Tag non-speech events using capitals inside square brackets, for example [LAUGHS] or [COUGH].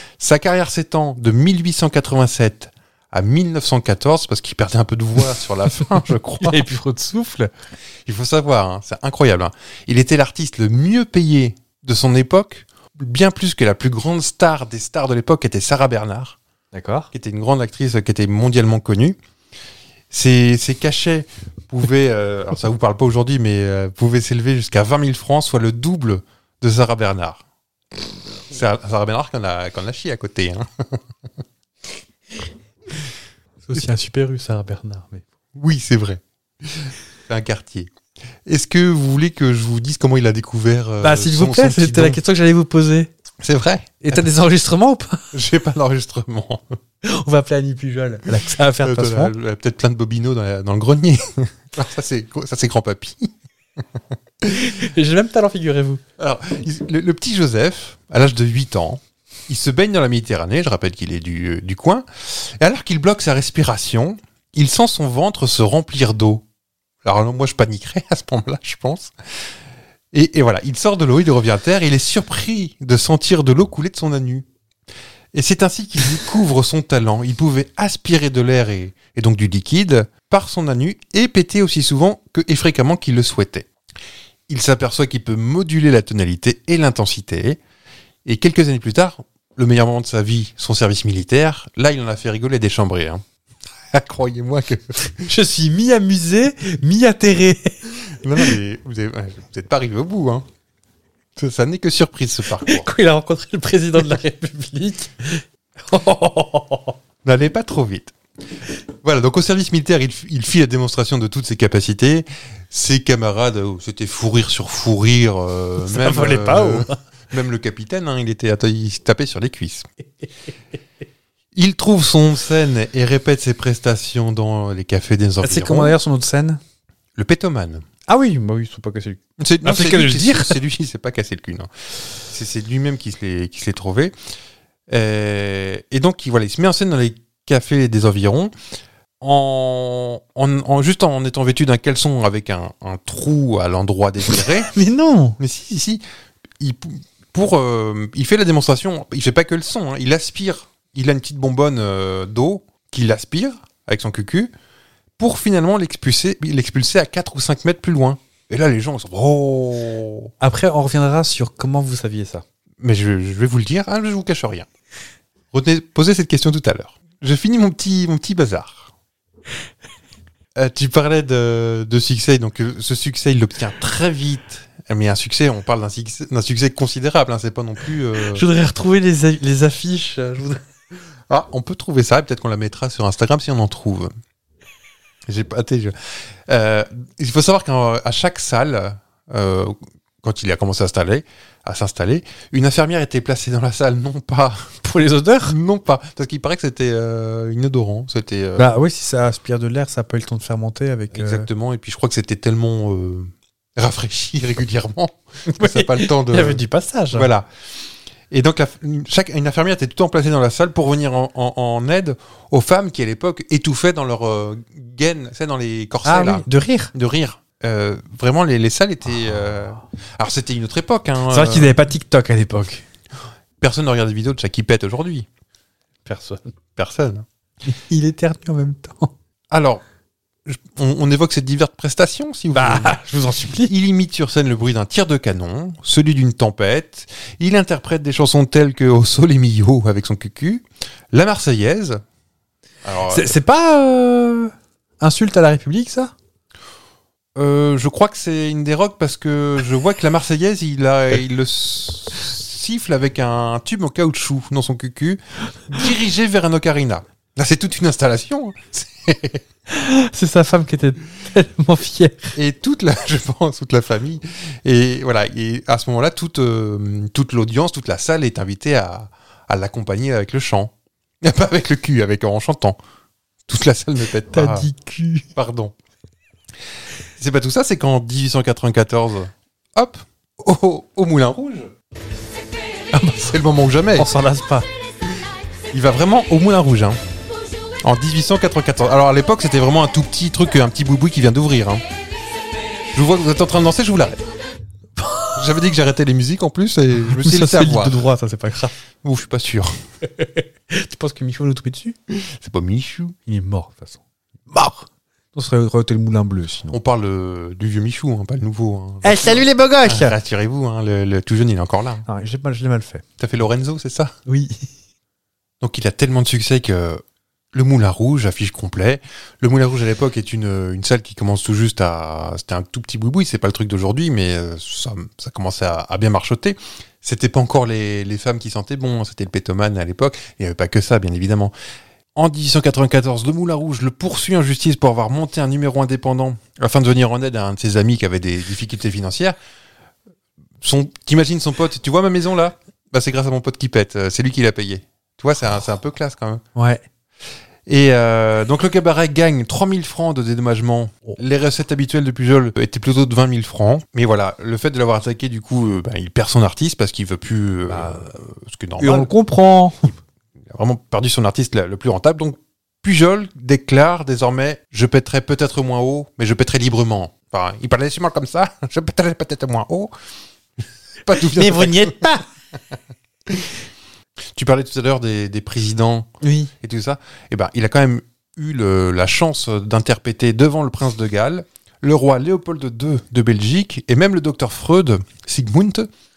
Sa carrière s'étend de 1887 à 1914 parce qu'il perdait un peu de voix sur la [LAUGHS] fin, je Il crois. avait plus trop de souffle. Il faut savoir, hein, c'est incroyable. hein. Il était l'artiste le mieux payé de son époque, bien plus que la plus grande star des stars de l'époque, qui était Sarah Bernard, D'accord. qui était une grande actrice euh, qui était mondialement connue. Ses, ses cachets pouvaient, [LAUGHS] euh, alors ça vous parle pas aujourd'hui, mais euh, pouvaient s'élever jusqu'à 20 000 francs, soit le double de Sarah Bernard. Sarah Sarah Bernard qu'on a, qu'on a chié à côté. hein. C'est aussi un super russe, ça, Bernard. Mais... Oui, c'est vrai. C'est un quartier. Est-ce que vous voulez que je vous dise comment il a découvert euh, bah, s'il son- vous plaît, son petit c'était la don question que j'allais vous poser. C'est vrai Et t'as des enregistrements ou pas [LAUGHS] J'ai pas d'enregistrement. [LAUGHS] On va appeler Annie Pujol. Elle a que ça à [LAUGHS] faire, de toute Euh, façon. elle a peut-être plein de bobineaux dans, la- dans le grenier. [LAUGHS] Alors, ça, c'est ça, c'est grand-papy. Et J'ai le même talent, figurez-vous. Alors, il- le, le petit Joseph, à l'âge de 8 ans, il se baigne dans la Méditerranée, je rappelle qu'il est du, du coin, et alors qu'il bloque sa respiration, il sent son ventre se remplir d'eau. Alors non, moi, je paniquerais [LAUGHS] à ce moment-là, je pense. Et, et voilà, il sort de l'eau, il revient à terre, et il est surpris de sentir de l'eau couler de son anus. Et c'est ainsi qu'il découvre son talent. Il pouvait aspirer de l'air et, et donc du liquide par son anus et péter aussi souvent que, et fréquemment qu'il le souhaitait. Il s'aperçoit qu'il peut moduler la tonalité et l'intensité. Et quelques années plus tard, le meilleur moment de sa vie, son service militaire, là, il en a fait rigoler des chambrés. hein. Ah, Croyez-moi [LAUGHS] que. Je suis mi-amusé, mi-atterré. [LAUGHS] Non, non, mais vous n'êtes pas arrivé au bout. hein. Ça, ça n'est que surprise ce [LAUGHS] parcours. Quand il a rencontré le président de la République. [LAUGHS] Oh, N'allez pas trop vite. Voilà, donc au service militaire, il, f- il fit la démonstration de toutes ses capacités. Ses camarades, euh, c'était fou rire sur fou rire. euh, Ça volait pas, oh. Même le capitaine, hein, il, était, atta- il se tapait sur les cuisses. [LAUGHS] Il trouve son scène et répète ses prestations dans les cafés des environs. Ah, C'est comment hein d'ailleurs son autre scène Le pétoman. Ah oui, bah oui, ils sont pas cassés. C'est Ah, non, c'est c'est qu'à lui, le qui- dire. c'est lui qui s'est pas cassé le cul. non. C'est c'est lui-même qui se l'est qui se l'est trouvé. Euh, et donc, il, voilà, il se met en scène dans les cafés des environs, en, en- en- juste en étant vêtu d'un caleçon avec un, un trou à l'endroit désiré. Mais non Mais si, si, si, il, pou- pour, euh, il fait la démonstration. Il fait pas que le son. hein. il aspire. Il a une petite bonbonne euh, d'eau qu'il aspire avec son cucu pour finalement l'expulser, l'expulser à 4 ou 5 mètres plus loin. Et là, les gens ils sont oh. Après, on reviendra sur comment vous saviez ça. Mais je, je vais vous le dire, hein, je vous cache rien. Retenez, posez cette question tout à l'heure. Je finis mon petit, mon petit bazar. Euh, tu parlais de, de succès, donc euh, ce succès, il l'obtient très vite. Mais un succès, on parle d'un succès, d'un succès considérable, hein, c'est pas non plus. euh, Je voudrais retrouver les, a- les affiches. euh, je voudrais- Ah, on peut trouver ça, et peut-être qu'on la mettra sur Instagram si on en trouve. J'ai pas. t'es- je- Euh, il faut savoir qu'à à chaque salle, euh, quand il a commencé à s'installer, à s'installer, une infirmière était placée dans la salle, non pas Pour les odeurs Non pas, parce qu'il paraît que c'était euh, inodorant, c'était euh, Bah oui, si ça aspire de l'air, ça peut le temps de fermenter avec. euh, exactement. Et puis je crois que c'était tellement euh, rafraîchi [LAUGHS] régulièrement, que ça n'a pas le temps de. Il y avait du passage. Voilà. Et donc la- chaque une infirmière était tout le temps placée dans la salle pour venir en, en- en aide aux femmes qui à l'époque étouffaient dans leur euh, gaine, c'est dans les corsets Ah là, oui, de rire. de rire. Euh, vraiment les, les salles étaient. euh, Alors c'était une autre époque. Hein, C'est vrai euh, qu'ils n'avaient pas TikTok à l'époque. Personne ne regarde des vidéos de Jackie Pète aujourd'hui. Personne. Personne. Il éternue en même temps. Alors, je- on, on évoque ces diverses prestations, si vous voulez. Bah, [LAUGHS] je vous en supplie. Il imite sur scène le bruit d'un tir de canon, celui d'une tempête. Il interprète des chansons telles que Au sol et Millau avec son cucu, La Marseillaise. Alors, C'est c'est pas. euh, Insulte à la République, ça euh, je crois que c'est une des rocs parce que je vois que La Marseillaise, il, a, il le s- siffle avec un tube en caoutchouc dans son cucu, dirigé vers un ocarina. Là, c'est toute une installation. [LAUGHS] hein. C'est sa femme qui était tellement fière. et toute la, [LAUGHS] je pense, toute la famille. Et voilà, et à ce moment-là, toute, euh, toute l'audience, toute la salle est invitée à, à l'accompagner avec le chant. [LAUGHS] Pas avec le cul, avec en chantant. Toute la salle ne pète T'as pas. dit cul. Pardon. C'est pas tout ça, c'est qu'en 1894, hop, au, au Moulin Rouge. Ah bah, c'est le moment ou jamais. On s'en lasse pas. Il va vraiment au Moulin Rouge. hein. En 1894. Alors à l'époque, c'était vraiment un tout petit truc, un petit boui qui vient d'ouvrir. hein. Je vois que vous êtes en train de danser, je vous l'arrête. [LAUGHS] J'avais dit que j'arrêtais les musiques en plus et je me suis Ça laissé c'est libre avoir. de droit, ça c'est pas grave. Ouh, je suis pas sûr. Tu penses que Michou va nous tomber dessus C'est pas Michou. Il est mort de toute façon. Mort On serait aurait été le moulin bleu sinon. On parle euh, du vieux Michou, hein, pas le nouveau. hein. Eh, salut les beaux gauches Ah, Rassurez-vous, hein, le, le tout jeune, il est encore là. Ah, j'ai mal- Je l'ai mal fait. T'as fait Lorenzo, c'est ça Oui. Donc il a tellement de succès que le Moulin Rouge affiche complet. Le Moulin Rouge à l'époque est une, une salle qui commence tout juste à... C'était un tout petit boui c'est pas le truc d'aujourd'hui, mais euh, ça, ça commençait à, à bien marchoter. C'était pas encore les, les femmes qui sentaient bon, c'était le pétoman à l'époque. Il n'y avait pas que ça, bien évidemment. En 1894, le Moulin Rouge le poursuit en justice pour avoir monté un numéro indépendant afin de venir en aide à un de ses amis qui avait des difficultés financières. Son, t'imagines son pote, tu vois ma maison là Bah c'est grâce à mon pote qui pète, euh, c'est lui qui l'a payé. Tu vois, c'est un, c'est un peu classe quand même. Ouais. Et euh, donc le cabaret gagne 3000 francs de dédommagement. Oh. Les recettes habituelles de Pujol étaient plutôt de 20 000 francs. Mais voilà, le fait de l'avoir attaqué, du coup, euh, ben, il perd son artiste parce qu'il veut plus... euh, Bah, ce qui est Et on normal. le comprend. Il a vraiment perdu son artiste le, le plus rentable. Donc Pujol déclare désormais, je pèterai peut-être moins haut, mais je pèterai librement. Enfin, il parlait sûrement comme ça, je pèterai peut-être moins haut. [LAUGHS] Pas tout bien. n'y êtes pas [LAUGHS] Tu parlais tout à l'heure des- des présidents Oui. et tout ça, eh ben, il a quand même eu le- la chance d'interpréter devant le prince de Galles, le roi Léopold II de Belgique et même le docteur Freud, Sigmund,